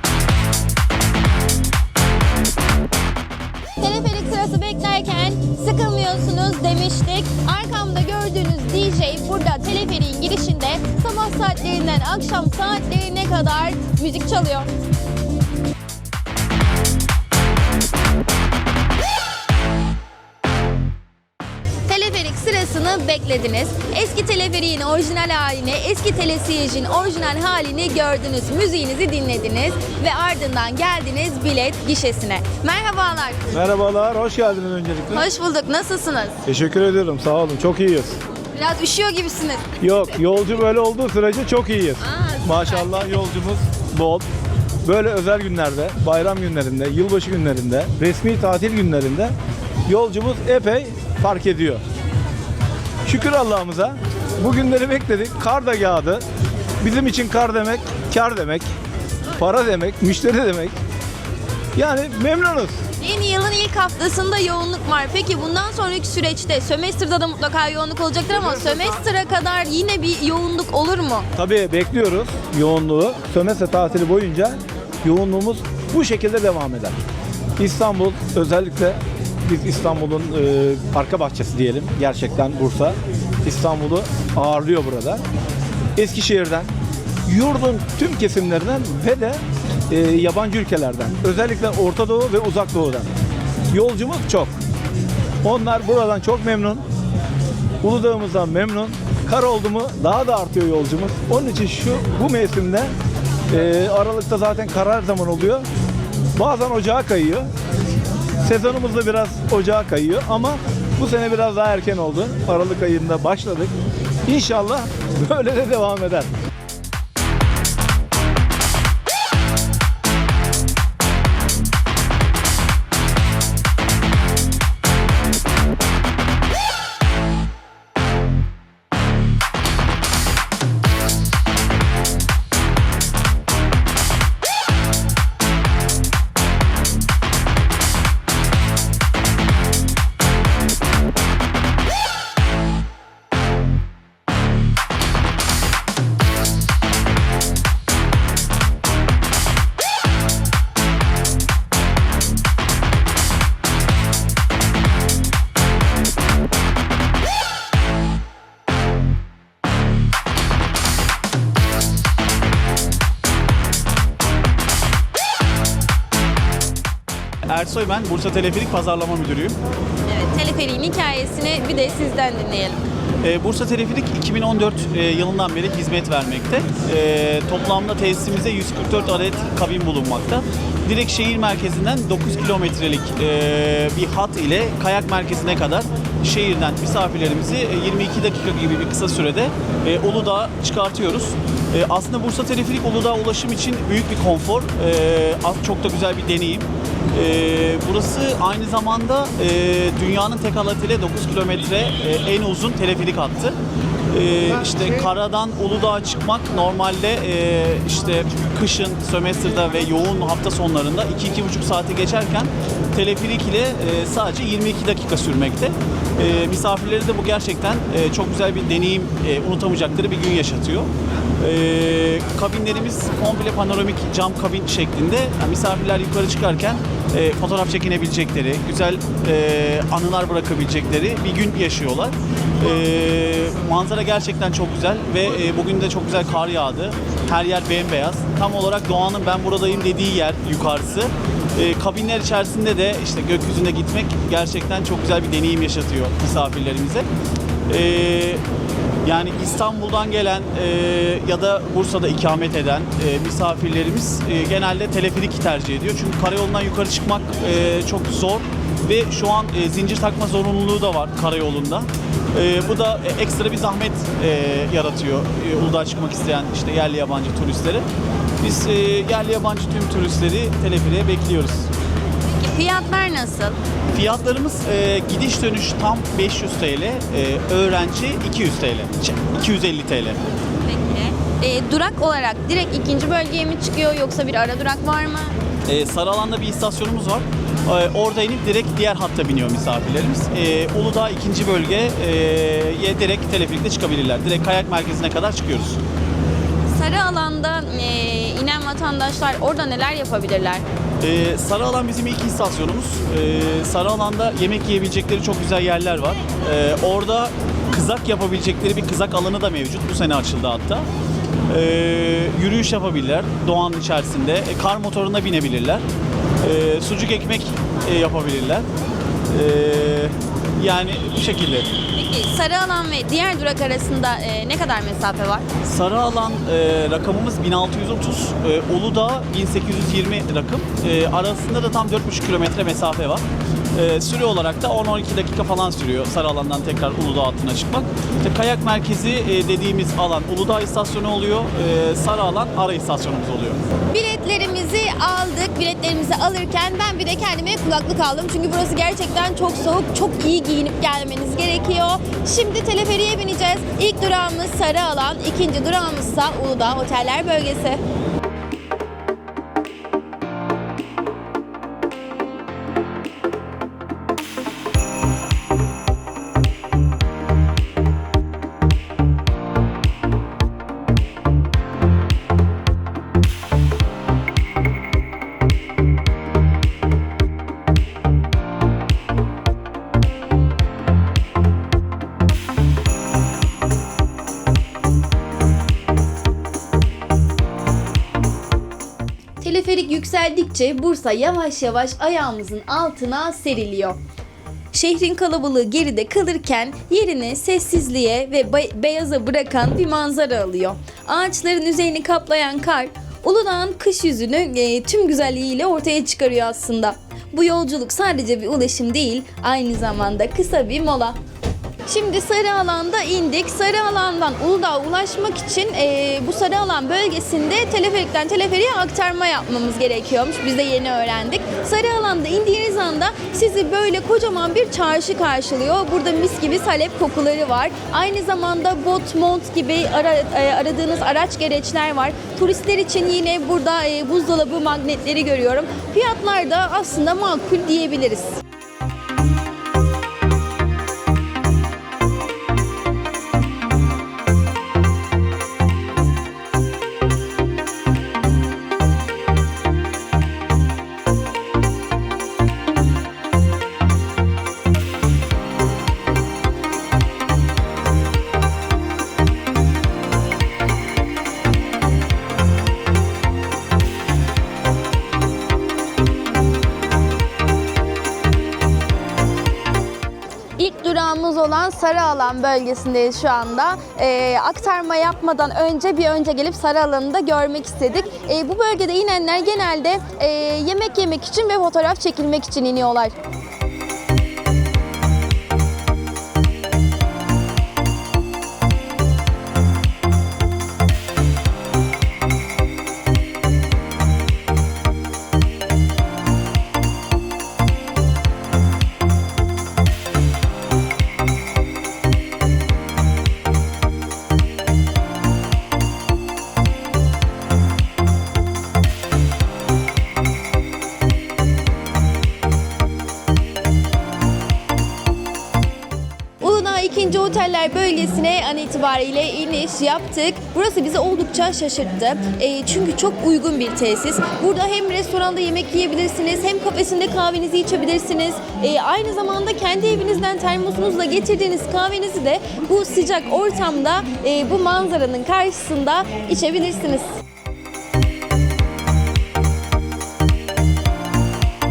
Teleferik sırası beklerken sıkılmıyorsunuz demiştik. Arkamda gördüğünüz DJ burada teleferiğin girişinde sabah saatlerinden akşam saatlerine kadar müzik çalıyor. Beklediniz. Eski teleferiğin orijinal halini, eski telesiyejin orijinal halini gördünüz. Müziğinizi dinlediniz ve ardından geldiniz bilet gişesine. Merhabalar. Merhabalar, hoş geldiniz öncelikle. Hoş bulduk. Nasılsınız? Teşekkür ediyorum, sağ olun. Çok iyiyiz. Biraz üşüyor gibisiniz. Yok, yolcu böyle olduğu sürece çok iyiyiz. Aa. Maşallah yolcumuz bol. Böyle özel günlerde, bayram günlerinde, yılbaşı günlerinde, resmi tatil günlerinde yolcumuz epey fark ediyor. Şükür Allah'ımıza. Bu günleri bekledik. Kar da yağdı. Bizim için kar demek, kar demek, para demek, müşteri demek. Yani memnunuz. Yeni yılın ilk haftasında yoğunluk var. Peki bundan sonraki süreçte sömestrda da mutlaka yoğunluk olacaktır ama sömestra kadar yine bir yoğunluk olur mu? Tabii bekliyoruz yoğunluğu. Sömestr tatili boyunca yoğunluğumuz bu şekilde devam eder. İstanbul özellikle biz İstanbul'un e, arka bahçesi diyelim. Gerçekten Bursa İstanbul'u ağırlıyor burada. Eskişehir'den, yurdun tüm kesimlerinden ve de e, yabancı ülkelerden. Özellikle Orta Doğu ve Uzak Doğu'dan. Yolcumuz çok. Onlar buradan çok memnun. Uludağ'ımızdan memnun. Kar oldu mu daha da artıyor yolcumuz. Onun için şu bu mevsimde e, Aralık'ta zaten karar zaman oluyor. Bazen ocağa kayıyor. Sezonumuz da biraz ocağa kayıyor ama bu sene biraz daha erken oldu. Aralık ayında başladık. İnşallah böyle de devam eder. Ben, Bursa Teleferik Pazarlama Müdürüyüm. Evet, teleferiğin hikayesini bir de sizden dinleyelim. Ee, Bursa Teleferik 2014 e, yılından beri hizmet vermekte. Ee, toplamda tesisimizde 144 adet kabin bulunmakta. Direkt şehir merkezinden 9 kilometrelik e, bir hat ile kayak merkezine kadar şehirden misafirlerimizi e, 22 dakika gibi bir kısa sürede e, Uludağ'a çıkartıyoruz. E, aslında Bursa Teleferik Uludağ ulaşım için büyük bir konfor. E, az- çok da güzel bir deneyim. E, burası aynı zamanda e, dünyanın tek halatıyla 9 kilometre e, en uzun teleferik hattı. E, işte karadan Uludağ'a çıkmak normalde e, işte kışın, sömestrda ve yoğun hafta sonlarında 2-2,5 saati geçerken teleferik ile e, sadece 22 dakika sürmekte. E, misafirleri de bu gerçekten e, çok güzel bir deneyim, e, unutamayacakları bir gün yaşatıyor. E, kabinlerimiz komple panoramik cam kabin şeklinde. Yani misafirler yukarı çıkarken e, fotoğraf çekinebilecekleri, güzel e, anılar bırakabilecekleri bir gün yaşıyorlar. E, manzara gerçekten çok güzel ve e, bugün de çok güzel kar yağdı. Her yer bembeyaz. Tam olarak doğanın ben buradayım dediği yer yukarısı. E, kabinler içerisinde de işte gökyüzünde gitmek gerçekten çok güzel bir deneyim yaşatıyor misafirlerimize. E, yani İstanbul'dan gelen e, ya da Bursa'da ikamet eden e, misafirlerimiz e, genelde teleferik tercih ediyor. Çünkü karayolundan yukarı çıkmak e, çok zor ve şu an e, zincir takma zorunluluğu da var karayolunda. E, bu da e, ekstra bir zahmet e, yaratıyor e, Uludağ'a çıkmak isteyen işte yerli yabancı turistlere. Biz e, yerli yabancı tüm turistleri teleferiğe bekliyoruz. Fiyatlar nasıl? Fiyatlarımız e, gidiş dönüş tam 500 TL, e, öğrenci 200 TL, Şey, 250 TL. Peki. E, durak olarak direkt ikinci bölgeye mi çıkıyor yoksa bir ara durak var mı? E, Sarıalan'da bir istasyonumuz var. E, orada inip direkt diğer hatta biniyor misafirlerimiz. E, Uludağ ikinci bölgeye direkt teleferikle çıkabilirler. Direkt kayak merkezine kadar çıkıyoruz. Sarı alanda e, inen vatandaşlar orada neler yapabilirler? Ee, Sarıalan bizim ilk istasyonumuz. Ee, Sarıalan'da yemek yiyebilecekleri çok güzel yerler var. Ee, orada kızak yapabilecekleri bir kızak alanı da mevcut. Bu sene açıldı hatta. Ee, yürüyüş yapabilirler doğanın içerisinde. E, kar motoruna binebilirler. Ee, sucuk ekmek e, yapabilirler. Ee, yani bu şekilde. Peki sarı alan ve diğer durak arasında e, ne kadar mesafe var? Sarıalan e, rakamımız 1630, e, Uludağ 1820 rakım. E, arasında da tam 4,5 kilometre mesafe var. E, süre olarak da 10-12 dakika falan sürüyor Sarıalan'dan tekrar Uludağ hattına çıkmak. İşte kayak merkezi e, dediğimiz alan Uludağ istasyonu oluyor, e, Sarıalan ara istasyonumuz oluyor. Biletlerimizi aldık. Biletlerimizi alırken ben bir de kendime kulaklık aldım. Çünkü burası gerçekten çok soğuk. Çok iyi giyinip gelmeniz gerekiyor. Şimdi teleferiye bineceğiz. İlk durağımız Sarı Alan, ikinci durağımızsa Uludağ Oteller Bölgesi. Teleferik yükseldikçe Bursa yavaş yavaş ayağımızın altına seriliyor. Şehrin kalabalığı geride kalırken yerini sessizliğe ve beyaza bırakan bir manzara alıyor. Ağaçların üzerini kaplayan kar, Uludağ'ın kış yüzünü e, tüm güzelliğiyle ortaya çıkarıyor aslında. Bu yolculuk sadece bir ulaşım değil, aynı zamanda kısa bir mola. Şimdi sarı alanda indik. Sarı alandan Uludağ'a ulaşmak için e, bu sarı alan bölgesinde teleferikten teleferiğe aktarma yapmamız gerekiyormuş. Biz de yeni öğrendik. Sarı alanda indiğiniz anda sizi böyle kocaman bir çarşı karşılıyor. Burada mis gibi salep kokuları var. Aynı zamanda bot, mont gibi ara- e, aradığınız araç gereçler var. Turistler için yine burada e, buzdolabı magnetleri görüyorum. Fiyatlar da aslında makul diyebiliriz. Olan Sarı Alan bölgesindeyiz şu anda. Ee, aktarma yapmadan önce bir önce gelip Sarı Alan'ı da görmek istedik. Ee, bu bölgede inenler genelde e, yemek yemek için ve fotoğraf çekilmek için iniyorlar. Bölgesine an itibariyle iniş yaptık. Burası bizi oldukça şaşırttı. E, çünkü çok uygun bir tesis. Burada hem restoranda yemek yiyebilirsiniz hem kafesinde kahvenizi içebilirsiniz. E, aynı zamanda kendi evinizden termosunuzla getirdiğiniz kahvenizi de bu sıcak ortamda e, bu manzaranın karşısında içebilirsiniz.